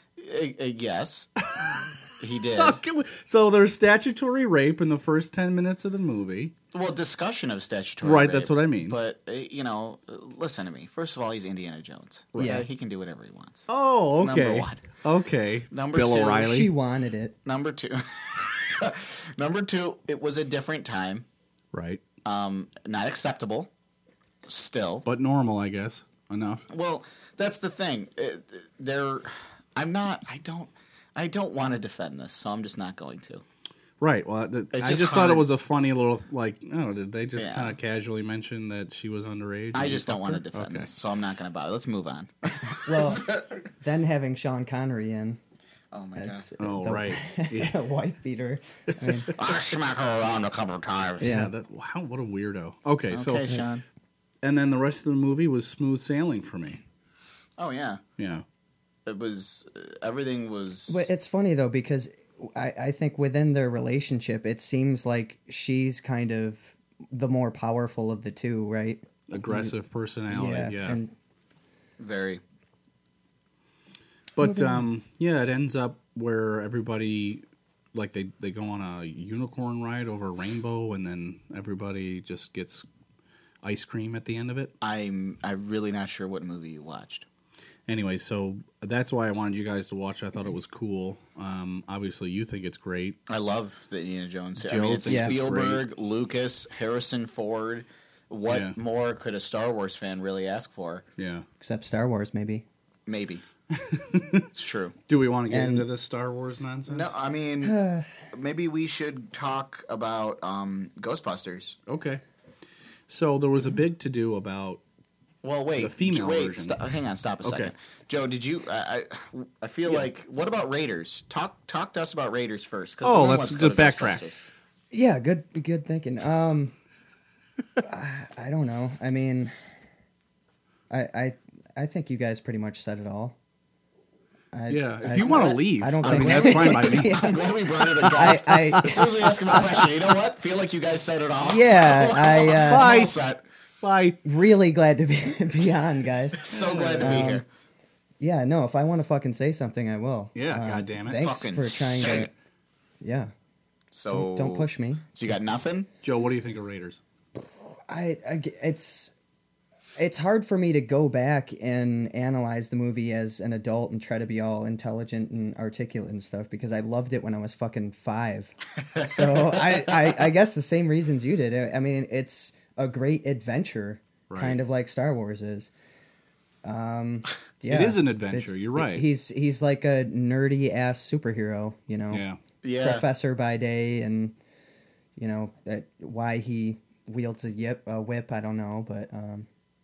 uh, uh, yes, he did. So there's statutory rape in the first ten minutes of the movie. Well, discussion of statutory. Right, rape, that's what I mean. But uh, you know, uh, listen to me. First of all, he's Indiana Jones. Yeah. Yeah, he can do whatever he wants. Oh, okay. Number one. Okay. Number Bill two, O'Reilly. she wanted it. Number two, number two, it was a different time. right. Um, not acceptable. Still, But normal, I guess. Enough. Well, that's the thing. Uh, There, I'm not. I don't. I don't want to defend this, so I'm just not going to. Right. Well, th- I It's just just thought it hard. was a funny little like. Oh, did they just Yeah. kind of casually mention that she was underage? I and just don't want fucked to her? defend Okay. this, so I'm not going to bother. Let's move on. Well, then having Sean Connery in, Oh my god! that's Oh, right. Yeah. the wife beater. I mean, I smack her around a couple of times. Yeah. Yeah, that wow, what a weirdo. Okay, Okay, so Sean. and then the rest of the movie was smooth sailing for me. Oh yeah. Yeah, It was uh, everything was. But it's funny though because I, I think within their relationship, it seems like she's kind of the more powerful of the two, right? aggressive personality. Yeah, and very. But um, yeah, it ends up where everybody like they they go on a unicorn ride over a rainbow, and then everybody just gets ice cream at the end of it. I'm. I'm really not sure what movie you watched. Anyway, so that's why I wanted you guys to watch. it. I thought it was cool. Um, obviously, you think it's great. I love the Indiana Jones. series. I Joe mean, it's thinks it's Spielberg, Lucas, Harrison Ford. What Yeah. more could a Star Wars fan really ask for? Yeah. except Star Wars, maybe. Maybe. it's true. Do we want to get And- into this Star Wars nonsense? No, I mean, maybe we should talk about um, Ghostbusters. Okay. So there was a big to do about Well, wait, The female wait, version. sto- hang on, stop a second. Joe, did you? I, I, I feel like what about Raiders? Talk, talk to us about Raiders first. 'cause Oh, then let's go just to backtrack. Ghostbusters. Yeah, good, good thinking. Um, I, I don't know. I mean, I, I, I think you guys pretty much said it all. I, Yeah, I- if you want I- to leave, I don't I think mean, that's fine by me. I'm glad we brought it a I, guest. I as soon as we ask him a question, you know what? Feel like you guys set it off. Yeah, I, uh, I'm all Bye. set. Bye. really glad to be, be on, guys. So glad to be Um, here. Yeah, no, if I want to fucking say something, I will. Yeah, Uh, God damn it. Thanks Fucking for trying say to. it. Yeah, So don't push me. So you got nothing? Joe, what do you think of Raiders? I, I g- it's it's hard for me to go back and analyze the movie as an adult and try to be all intelligent and articulate and stuff because I loved it when I was fucking five. so I, I I guess the same reasons you did. I, I mean, it's a great adventure, Right. kind of like Star Wars is. Um, yeah, is an adventure, you're right. He's he's like a nerdy ass superhero, you know Yeah. Yeah. professor by day and you know that why he wields a, yip, a whip i don't know but um